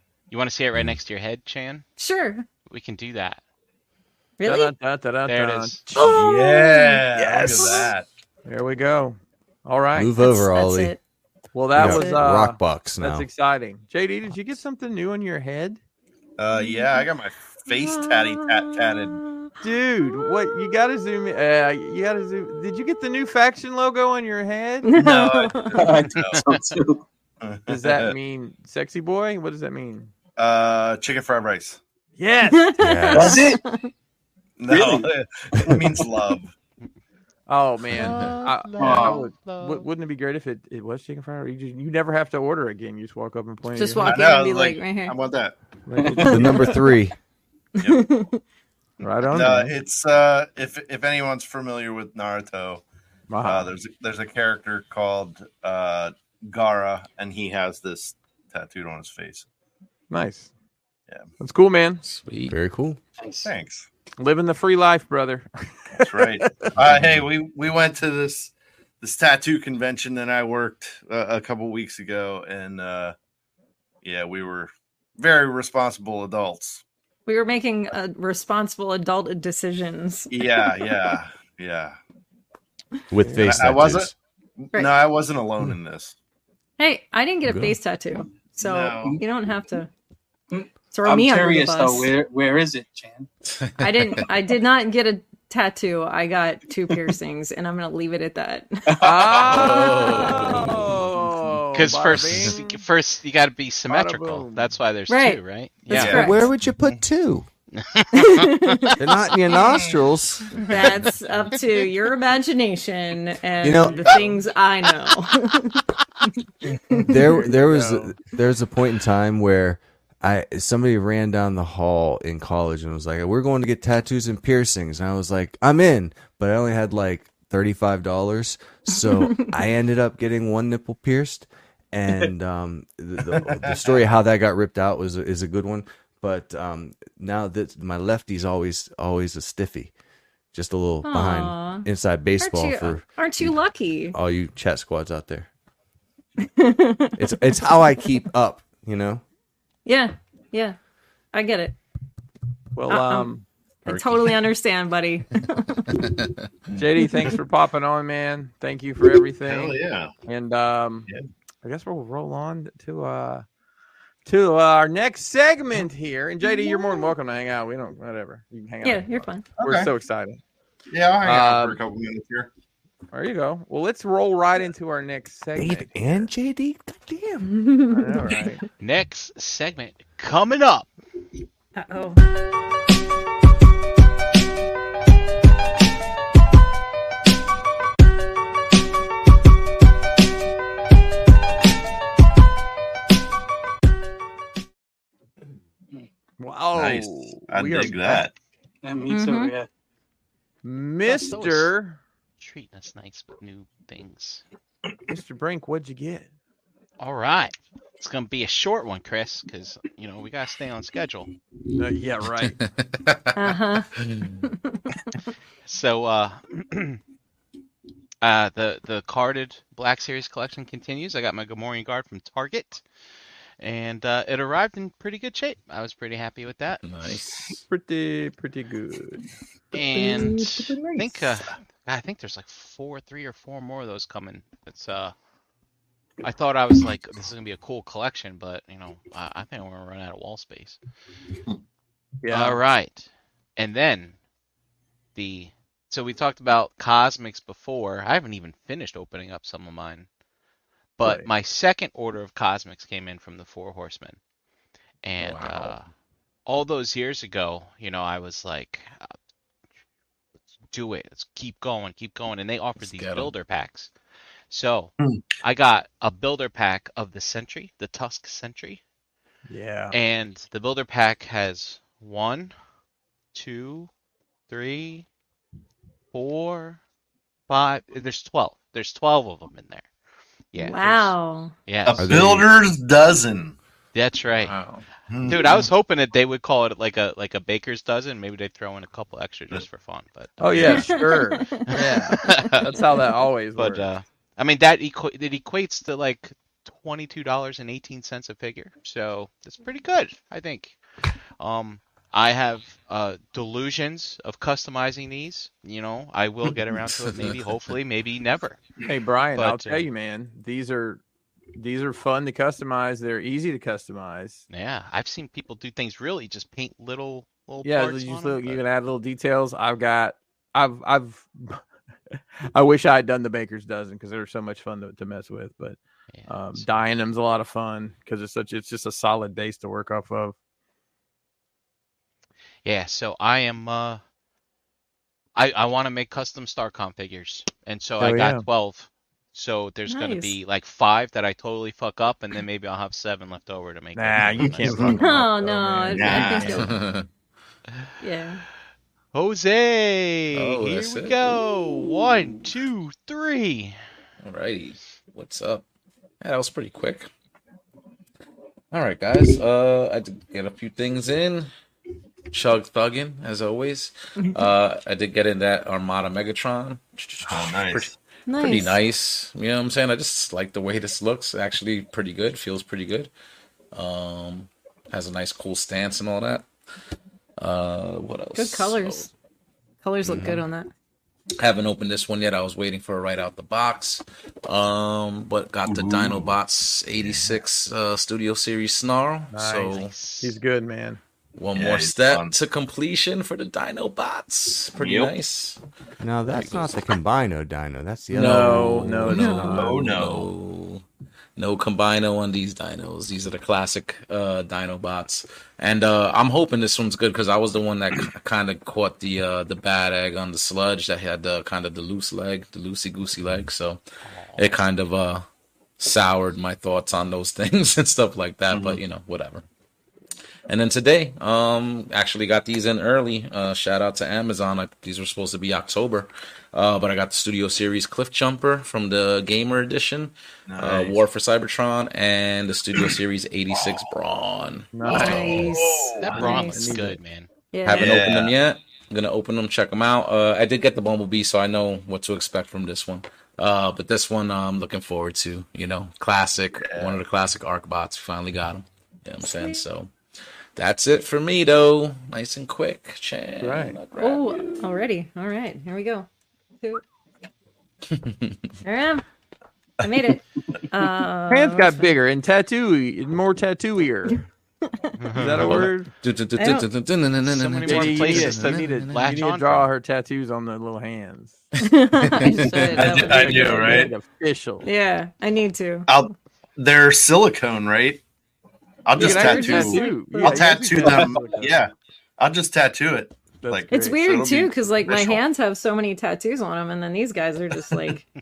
You want to see it right next to your head, Chan? Sure. We can do that. Really? There it is. Yeah. Yes. Look at There we go. All right. Move That's- over, that's Ollie. it. Well, that Yeah. was uh, rock box that's now. exciting. JD, did you get something new on your head, that. Uh, yeah, I got my face tatty tat tatted. dude? What you got to zoom? In, uh, you got to zoom. Did you get the new faction logo on your head? No, I I think so too. Does that mean sexy boy? What does that mean? uh chicken fried rice? Yes. Yes. That's it. No, Really? it means love. Oh man, I, Love, I love, would, w- wouldn't it be great if it, it was chicken fried? rice? You, just, you never have to order again. You just walk up and point. at Just your walk I in know, and be like, like, right here. I want that. hand. The number three. right on. No, man. it's uh, if if anyone's familiar with Naruto, Wow. uh, there's there's a character called uh Gara, and he has this tattooed on his face. nice. Yeah. That's cool, man. Sweet. Very cool. Nice. Thanks. Living the free life, brother. That's right. uh, hey, we we went to this this tattoo convention that I worked uh, a couple weeks ago, and uh, yeah, we were very responsible adults. we were making uh, responsible adult decisions. Yeah, yeah, yeah. With face I- I tattoos. wasn't- Right. No, I wasn't alone in this. Hey, I didn't get a Good. face tattoo, so No. you don't have to Mm. throw I'm me under the curious bus. though. Where where is it, Chan? I didn't. I did not get a tattoo. I got two piercings, and I'm gonna leave it at that. Oh, Because Bada first, bing. first you got to be symmetrical. boom. That's why there's Right. two, right? That's yeah. correct. But where would you put two? They're not in your nostrils. That's up to your imagination and You know- the things I know. there there was No. there was a point in time where I somebody ran down the hall in college and was like, "We're going to get tattoos and piercings," and I was like, "I'm in," but I only had like thirty five dollars, so I ended up getting one nipple pierced. And um, the, the, the story of how that got ripped out was is a good one. But um, now that my lefty's always always a stiffy, just a little Aw. behind inside baseball aren't you? for aren't you lucky? all you Oh. chat squads out there. it's it's how I keep up, you know. Yeah, yeah. I get it. Well, Uh-uh. um, I totally understand, buddy. JD, thanks for popping on, man. Thank you for everything. Hell yeah. And um, Yeah. I guess we'll roll on to uh to uh, our next segment here. And JD, you're more than welcome to hang out. We don't whatever. You can hang out. Yeah, if you you're want. fine. We're Okay. so excited. Yeah, I'll hang out for Um, a couple minutes here. There you go. Well, let's roll right into our next segment. and JD, goddamn. All right. Next segment coming up. Uh oh. Wow. nice. I We are dig that. Yeah, me Mhm. too. Yeah. Mr. Treating us nice with new things. Mr. Brink, what'd you get? All right. It's gonna be a short one, Chris, because you know we gotta stay on schedule. Uh, yeah, right. Uh huh. So uh uh the the carded Black Series collection continues. I got my Gamorrean guard from Target and uh it arrived in pretty good shape. I was pretty happy with that. nice. pretty, pretty good. And I think uh I think there's like four three or four more of those coming. It's uh I thought I was like this is gonna be a cool collection, but you know, I, I think I'm gonna run out of wall space. Yeah. All right. And then the so we talked about cosmics before. I haven't even finished opening up some of mine. But Right. my second order of cosmics came in from the Four Horsemen. And Wow. uh, all those years ago, you know, I was like uh, let's do it. Let's keep going, keep going and they offered Let's these get 'em. Hmm. builder packs. So, I got a builder pack of the Sentry, the Tusk Sentry. yeah. And the builder pack has one, two, three, four, five. There's twelve. There's twelve of them in there. Yeah. there's- wow. Yeah. A Are they- builder's dozen. That's right. Wow. Dude, I was hoping that they would call it like a like a baker's dozen. Maybe they'd throw in a couple extra just for fun. But Oh yeah, sure. Yeah. That's how that always but works. uh, I mean that equa- it equates to like twenty two dollars and eighteen cents a figure, so that's pretty good, I think. Um, I have uh, delusions of customizing these. You know, I will get around to it. Maybe, hopefully, maybe never. Hey Brian, I'll But, tell uh, you, man, these are these are fun to customize. They're easy to customize. Yeah, I've seen people do things really just paint little little Yeah, parts you, on just 'em, look, you but- can add little details. I've got, I've, I've, I wish I had done the baker's dozen because they're so much fun to, to mess with. But yeah, um, so- dyeing them's a lot of fun because it's such, it's just a solid base to work off of. Yeah, so I am uh I I want to make custom Starcom figures. And so I Hell got yeah. 12. So there's going to Nice. be like 5 that I totally fuck up and then maybe I'll have 7 left over to make. Nah, everything you nice. can't. Oh fuck 'em up, though, no, I, man. I think you'll- That's yeah. Jose, Oh, here that's we it. go. One, Ooh. two, three. All righty. What's up? Yeah, that was pretty quick. All right, guys. Uh, I did get a few things in. Chug thuggin, as always. Uh, I did get in that Armada Megatron. Oh, nice. Nice. Pretty nice. You know what I'm saying? I just like the way this looks. Actually, pretty good. Feels pretty good. Um, has a nice, cool stance and all that. Uh, what else? Good colors. Colors look good on that. haven't opened this one yet. I was waiting for it right out the box. Um, but got the Dinobots 86 uh, Studio Series Snarl. So He's good, man. one Yeah, more he's step fun. to completion for the Dinobots. Pretty Yep. nice. No, that's not the Combino Dino. That's the other. No, no, no, no. no. No combino on these dinos. These are the classic uh Dinobots. And uh I'm hoping this one's good because I was the one that kind of caught the uh the bad egg on the sludge that had the kind of the loose leg, the loosey goosey leg. So it kind of uh soured my thoughts on those things and stuff like that. But you know, whatever. And then today, um, actually got these in early. Uh, shout out to Amazon. I, these were supposed to be October, uh, but I got the Studio Series Cliff Jumper from the Gamer Edition, uh, Nice. War for Cybertron, and the Studio Series 86 Brawn. Nice. That brawn Nice. looks good, man. Yeah. Haven't opened them Yeah. yet. I'm gonna open them, check them out. Uh, I did get the Bumblebee, so I know what to expect from this one. Uh, but this one uh, I'm looking forward to. You know, classic, one of the classic Arc bots. Finally got them. You know what I'm saying? So that's it for me, though. Nice and quick. Chan, Right. I grabbed Oh, already. All right. Here we go. Two. There I am. I made it. Uh, Hands got bigger and tattoo, more tattooier. Is that a word? So many more Yeah, yeah, places yeah. to You need to- latch you need on to to. draw her tattoos on the little hands. I should. That I, would I Ah, be do, good. right? Like official. Yeah, I need to. I'll. They're silicone, right? I'll You just can actually tattoo. tattoo. Yeah, I'll you I'll can tattoo actually them. tattoo it. Yeah, I'll just tattoo it. That's like- It's great. weird it'll too, be because like my official. hands have so many tattoos on them, and then these guys are just like,